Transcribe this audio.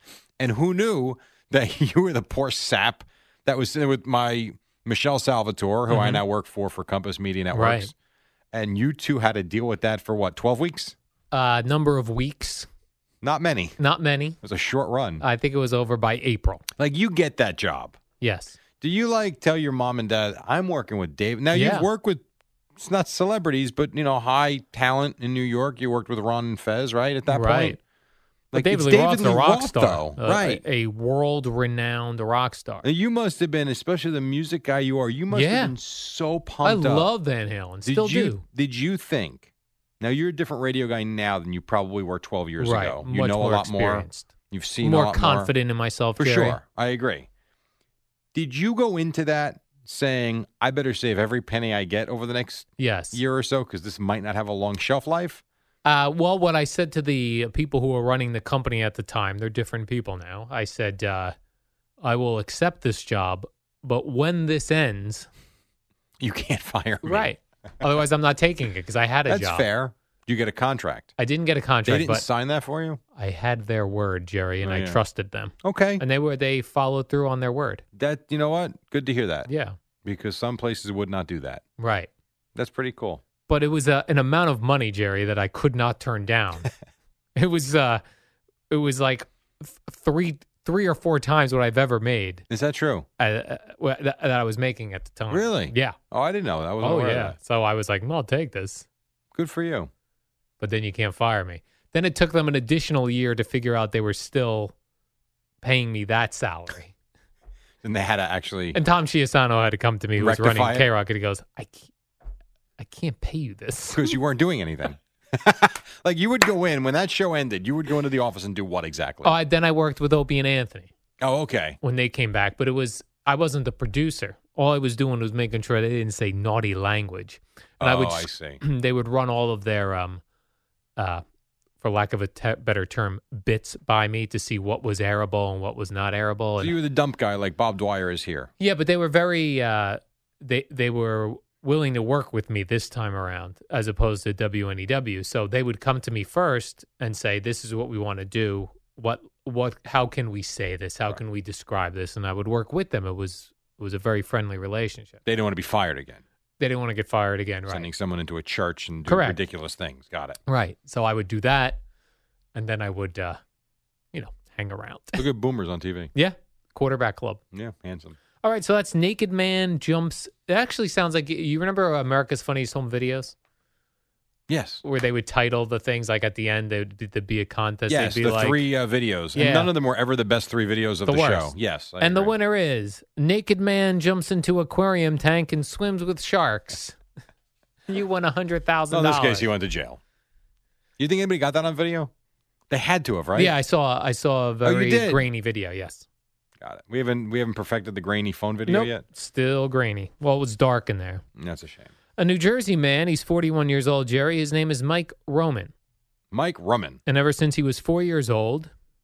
And who knew that you were the poor sap that was sitting with my Michelle Salvatore, who I now work for for Compass Media Networks. Mm-hmm. Right. And you two had to deal with that for what, 12 weeks? Uh, number of weeks, Not many. It not many. was a short run. I think it was over by April. like you get that job. Yes. Do you like tell your mom and dad, I'm working with Dave? Now Yeah. you've worked with it's not celebrities, but you know, high talent in New York. You worked with Ron and Fez, right? At that Right. point. But David it's Lee Roth's a rock Roth, star, Uh, though. a- right. A, world-renowned rock star. And you must have been, especially the music guy you are, you must Yeah. have been so I pumped up. love Van Halen. Still did you, do. Did you think? Now you're a different radio guy now than you probably were 12 years right. ago. You Much know more a lot more. experienced. You've seen a more lot confident in myself for Jerry. sure. I agree. Did you go into that saying I better save every penny I get over the next Yes. year or so because this might not have a long shelf life? Uh, well, what I said to the people who were running the company at the time, they're different people now. I said, uh, I will accept this job, but when this ends, You can't fire me. right? Otherwise, I'm not taking it because I had a That's job. fair. You get a contract. I didn't get a They contract, didn't but sign that for you. I had their word, Jerry, and Oh, I yeah. trusted them, Okay. and they were they followed through on their word. That you know what? Good to hear that. Yeah, Because some places would not do that. right. That's pretty cool. But it was uh, an amount of money, Jerry, that I could not turn down. it was uh, it was like th- three three or four times what I've ever made. Is that true? I, uh, well, that, that I was making at the time. Really? Yeah. Oh, I didn't know. that. I wasn't Oh aware of yeah. that. So I was like, "Well, I'll take this," Good for you. but then you can't fire me. Then it took them an additional year to figure out they were still paying me that salary. And they had to actually. And Tom Chiasano had to come to me, who was running Rectify it? K Rock, and he goes, "I, can't, I can't pay you this." because you weren't doing anything. like you would go in when that show ended, you would go into Uh, the office and do what exactly? Oh, I, then I worked with Opie and Anthony oh, okay. when they came back, but it was I wasn't the producer. All I was doing was making sure they didn't say naughty language. And I would, oh, I s- see. they would run all of their, um, uh, for lack of a te- better term, bits by me to see what was arable and what was not arable. So And you were the dump guy, like Bob Dwyer is here. Yeah, but they were very uh, they they were willing to work with me this time around as opposed to WNEW. So they would come to me first and say, "This is what we want to do. What what? How can we say this? How can we describe this?" And I would work with them. It was it was a very friendly relationship. They don't want to be fired again. They didn't want to get fired again, right? Sending someone into a church and doing Correct. ridiculous things. Got it. Right. So I would do that, and then I would, uh, you know, hang around. Look at boomers on TV. yeah, quarterback club. Yeah, handsome. All right, so that's Naked Man jumps. It actually sounds like you remember America's Funniest Home Videos, Yes. where they would title the things like at the end there would be, there'd be a contest. yes, they'd be the like, three uh, videos. And Yeah. none of them were ever the best three videos of The the, show. worst. Yes. I and the agree. winner is Naked Man jumps into aquarium tank and swims with sharks. you won a hundred No, thousand in this dollars. case, he went to jail. You think anybody got that on video? They had to have, right? Oh, Yeah, I saw I saw a you very did? grainy video. Yes, Got it. We haven't we haven't perfected the grainy phone video Nope, yet. still grainy. Well, it was dark in there. That's a shame. A New Jersey man. He's 41 years old. Jerry. His name is Mike Roman. Mike Rumman. And ever since he was four years old,